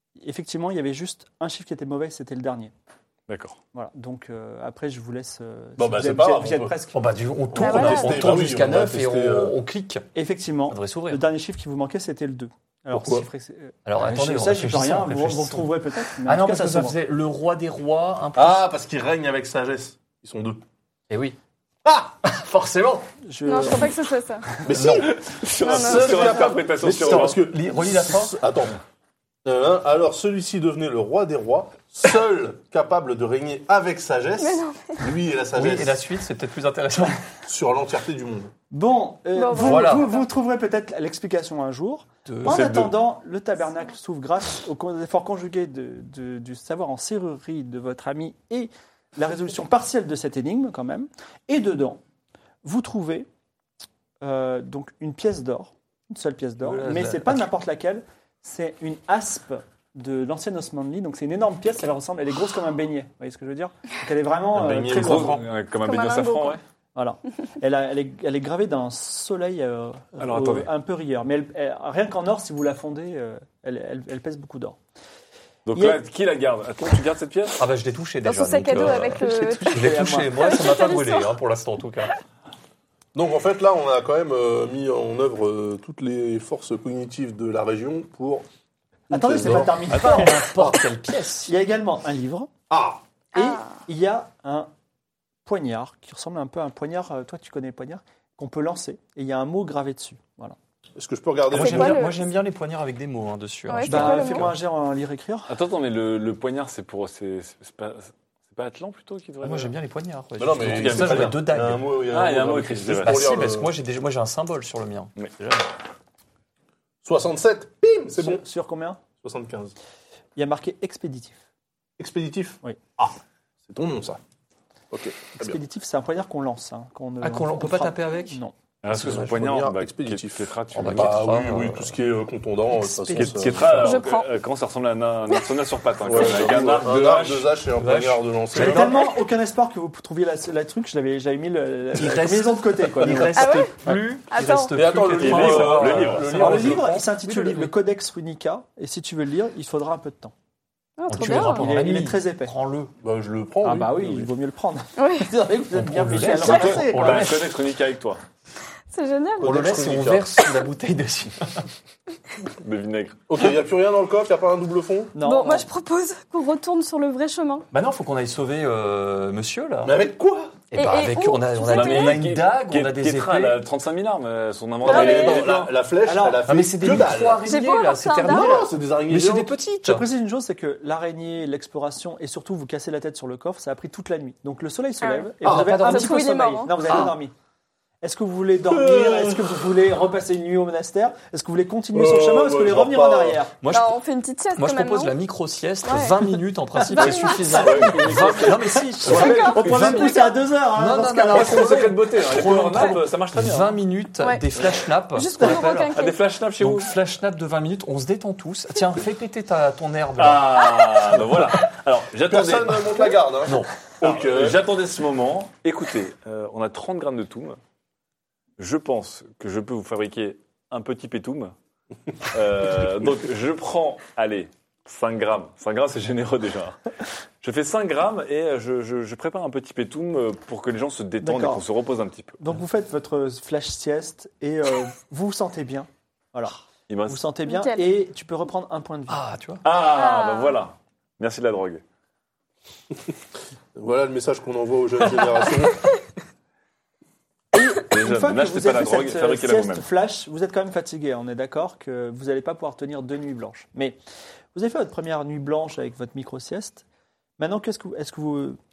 effectivement, il y avait juste un chiffre qui était mauvais, c'était le dernier. D'accord. Voilà. Donc euh, après, je vous laisse. euh, Bon, si bah, vous c'est êtes- pas vous êtes- grave, vous on êtes peut- presque. Bon, bah, du- on tourne, Bah, voilà. on Tester, tourne bah oui, jusqu'à on va 9 et on, tester, euh, on clique. Effectivement, Ça devrait s'ouvrir. le dernier chiffre qui vous manquait, c'était le 2. Alors, Pourquoi chiffre ex- euh, Alors, attendez, je- on ça, je peux réfléchissons, rien. on Vous, vous réfléchissons. retrouverez peut-être. mais en Ah tout non, cas, parce que se ça voit. faisait le roi des rois, un peu. Ah, parce qu'il règne avec sagesse. Ils sont deux. Et Eh oui. Ah Forcément Je- Non, je crois pas que ce soit ça. Mais si Sur non, sur c'est pas l'interprétation, sur Attends, parce que Lis- relis la fin. hein. Attends. Euh, hein, Alors, celui-ci devenait le roi des rois, seul capable de régner avec sagesse, lui et la Oui, sagesse, et la suite, c'est peut-être plus intéressant. sur l'entièreté du monde. Bon, euh, Bon, vous, voilà. vous- vous trouverez peut-être l'explication un jour. Deux. En C'est attendant, le tabernacle s'ouvre grâce aux con- efforts conjugués de- de- du savoir en serrurerie de votre ami et la résolution partielle de cette énigme quand même. Et dedans, vous trouvez euh, donc une pièce d'or, une seule pièce d'or, Voilà, mais la- c'est pas n'importe laquelle, c'est une aspe de l'ancienne Osmanli, donc c'est une énorme pièce, elle ressemble, elle est grosse comme un beignet, vous voyez ce que je veux dire Donc elle est vraiment Un euh, beignet très gros. grosse. Euh, Comme un Comme beignet un au lingot, safran, quoi. ouais. Voilà. Elle, a- elle est, elle est gravée d'un soleil euh, Alors, euh, attendez. un peu rieur. Mais elle- elle- rien qu'en or, si vous la fondez, euh, elle, elle- elle pèse beaucoup d'or. Donc Il y a- là, qui la garde Attends, tu gardes cette pièce Ah bah, je l'ai touché Dans déjà. son sac à donc, dos euh, avec le. Je l'ai touché, moi ça m'a pas brûlé hein, pour l'instant en tout cas. Donc en fait, là, on a quand même euh, mis en œuvre euh, toutes les forces cognitives de la région pour... une Attendez, pièce c'est pas d'or. terminé. N'importe quelle pièce. Il y a également un livre Ah et Ah. il y a un poignard qui ressemble un peu à un poignard. euh, Toi, tu connais le poignard qu'on peut lancer et il y a un mot gravé dessus. Voilà. Est-ce que je peux regarder Moi Ah, C'est j'aime quoi bien, le- moi, j'aime bien les poignards avec des mots hein, dessus. hein. Ouais, Je c'est dois Bah, quoi le avouer mot Fais-moi un jet en lire écrire. Attends, attends, mais le, le poignard, c'est pour. C'est c'est pas, c'est pas Atlan plutôt qui que- devrait. Moi j'aime bien les poignards. ouais. Bah non, mais Comme ça j'aurais deux Il y a un dagues. mot, il y a Ah, il y a un dans mot le écrit, texte, c'est juste vrai. Ah pour si, lire parce que le- moi j'ai déjà- moi, j'ai un symbole sur le mien. Ouais. Déjà, 67, bim, c'est bon. Sur, sur combien 75. Il y a marqué expéditif. Expéditif Oui. Ah, c'est ton nom, ça. Ok, très bien. Expéditif, c'est un poignard qu'on lance. hein, qu'on ne- Ah, qu'on- on peut pas frappe. taper avec Non. Alors, Est-ce que son Le poignard, poignard bah, expéditif. Kétra, tu Oh, bah, le- Bah Kétra, oui, euh, oui, tout ce qui est euh, contondant, de toute façon, Expéditif. ça- Kétra, Je euh, prends. euh, comment ça ressemble à un, un arsenal sur patin Ouais, Avec un arc, un deux arc, haches. deux haches et un Vache. poignard de lancer. J'avais Mais tellement aucun espoir que vous trouviez la, la truc, je l'avais- j'avais mis le, la, Il la reste- combinaison de côté. Quoi. Il Mais bon. reste Ah ouais plus. Il Attends. reste Mais plus attends, le que- livre, Et oui, euh, ça va, le livre. euh, Alors, le je le livre, prends. il s'intitule le, Codex Runica, et si tu veux le lire, il faudra un peu de temps. Ah, On trop tuera bien. pas. Il, Pendant la est, il est nuit. très épais. Prends-le. Bah, je le prends. Ah bah oui, il vaut mieux le prendre. Oui, C'est vrai que vous êtes On bien prend habitué le à lait, le ça va. lancer, On quoi. va la connaître unique avec toi, c'est génial. On le Codex laisse et on Runica. verse la bouteille dessus. de vinaigre. Ok, il n'y a plus rien dans le coffre, il n'y a pas un double fond Non, Bon, non. moi je propose qu'on retourne sur le vrai chemin. Bah non, faut qu'on aille sauver euh, monsieur là. Mais avec quoi Et, Et- bah et avec, où on a, on a- Vous on êtes a une dague, on a des épées. Kétra, elle a 35 000 armes, euh, son Non, inventaire. mais- elle est- non, la, la flèche, Alors- elle a fait Ah mais c'est des que micro dalle. J'ai pas araignées là, encore c'est fait un terminé. daron. Non, non, là. c'est des araignées. Mais c'est des géantes. petites. Je précise une chose, c'est que l'araignée, l'exploration et surtout vous casser la tête sur le coffre, ça a pris toute la nuit. Donc le soleil se Ah. lève et Ah, vous avez pas un dormi. petit peu Il est sommeil. mort, Euh. hein. Non, vous avez pas Ah. dormi. Est-ce que vous voulez dormir Est-ce que vous voulez repasser une nuit au monastère Est-ce que vous voulez continuer sur le Oh, Euh, chemin ou est-ce que vous moi, voulez je revenir dors en pas. arrière Moi, je, Bah, on fait une petite sieste moi, je quand même. propose non la micro-sieste, Ouais. 20 minutes en principe, 20 c'est minutes. suffisant. Ouais, 20 Non mais si, On prend même poussé à deux heures. hein, Non, dans non, ce non, cas-là. non, Est-ce qu'on secret de beauté hein, les Trop poignards longtemps. d'armes, Ça marche très bien. 20 minutes, Ouais. des flash naps. Juste qu'on pour le appelle. requinquer. Ah, des flash snaps chez vous Donc flash nap de 20 minutes, on se détend tous. Tiens, fais péter ta, ton herbe. là. Ah, ben voilà. Alors, j'attendais. Personne ne monte la garde. Hein. Non. Alors, Ok. euh, J'attendais ce moment. Écoutez, euh, on a 30 grammes de toum. je pense que je peux vous fabriquer un petit pétoum. Euh, donc je prends, allez, 5 grammes. 5 grammes, c'est généreux déjà. Je fais 5 grammes et euh, je, je- je prépare un petit pétoum euh, pour que les gens se détendent et D'accord. qu'on se repose un petit peu. Donc vous faites votre flash sieste et euh, vous vous sentez bien. Voilà, Il me vous vous reste- sentez bien Nickel. et tu peux reprendre un point de vie. Ah, tu vois. Ah, Ah. bah voilà. Merci de la drogue. Voilà le message qu'on envoie aux jeunes générations. Les Une fois jeunes, que n'achetez vous pas avez la fait drogue, cette euh, fabriquez-la sieste vous-même. flash, vous êtes quand même fatigué. On est d'accord que vous n'allez pas pouvoir tenir deux nuits blanches. Mais vous avez fait votre première nuit blanche avec votre micro-sieste. Maintenant, qu'est-ce que vous- est-ce que vous,